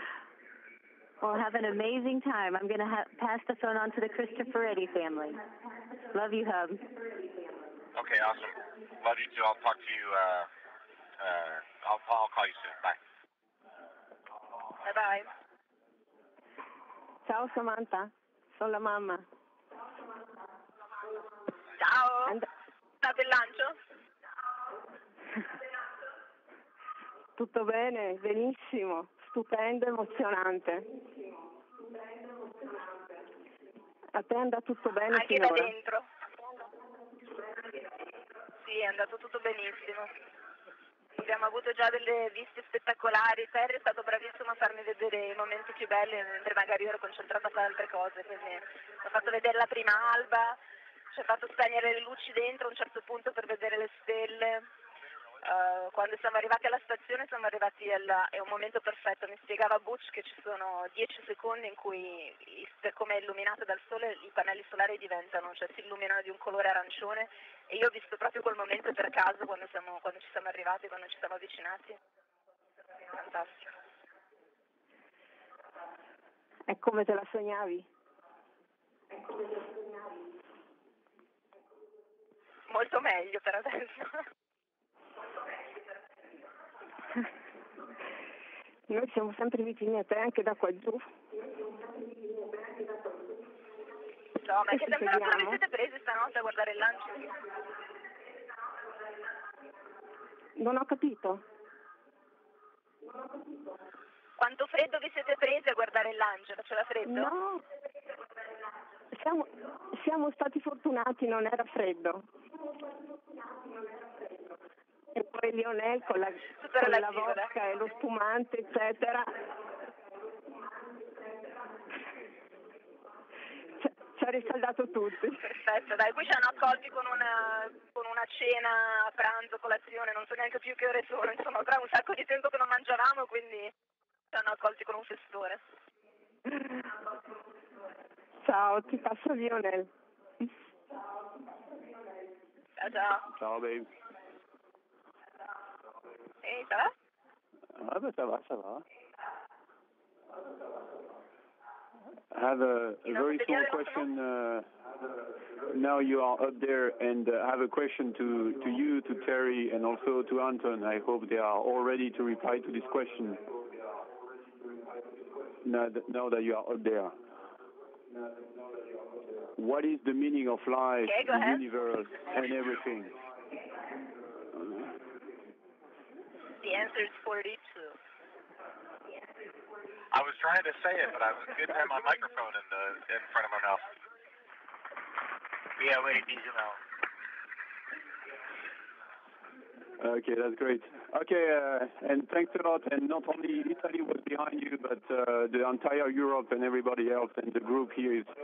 Well, have an amazing time. I'm going to ha- pass the phone on to the Christopher Cristoforetti family. Love you, Hub. Okay, awesome. Love you too. I'll talk to you. Uh, uh, I'll I'll call you soon. Bye. Bye. Ciao Samantha, sono la mamma. Ciao. And- Stato il lancio? Tutto bene, benissimo, stupendo, emozionante. A te è andato tutto bene Anche da finora? dentro. Sì, è andato tutto benissimo. Abbiamo avuto già delle viste spettacolari. Terry è stato bravissimo a farmi vedere i momenti più belli, mentre magari ero concentrata fare altre cose. Quindi ha fatto vedere la prima alba, ci ha fatto spegnere le luci dentro a un certo punto per vedere le stelle. Eh, quando siamo arrivati alla stazione siamo arrivati al è un momento perfetto, mi spiegava Butch che ci sono 10 secondi in cui per come è illuminato dal sole i pannelli solari diventano, cioè si illuminano di un colore arancione e io ho visto proprio quel momento per caso quando, siamo, quando ci siamo arrivati, quando ci siamo avvicinati. Fantastico. È come te la sognavi? Molto meglio per adesso. Noi siamo sempre vicini a te anche da qua giù. No, ma che temperatura vi siete presi stanotte a guardare il lancio? Non ho capito. Quanto freddo vi siete presi a guardare il lancio? Faceva freddo? No, siamo, siamo stati fortunati, non era freddo. E poi Lionel con la, con la vodka e lo spumante, eccetera. Ci- ha riscaldato tutti. Perfetto, dai, qui ci hanno accolti con una, con una cena, a pranzo, colazione, non so neanche più che ore sono, insomma, però un sacco di tempo che non mangiavamo, quindi ci hanno accolti con un festore. Ciao, ti passo Lionel. Ciao, ciao. Ciao, babe. Ça va? Ah, ben, ça va, ça va. I have a, a very small question. Uh, now you are up there, and uh, I have a question to, to you, to Terry, and also to Anton. I hope they are all ready to reply to this question. Now that, now that you are up there. What is the meaning of life, Okay, the universe, and everything? The answer is 42. I was trying to say it, but I didn't have my microphone in the in front of my mouth. Yeah, wait, you know. Okay, that's great. Okay, uh, and thanks a lot. And not only Italy was behind you, but uh, the entire Europe and everybody else, and the group here is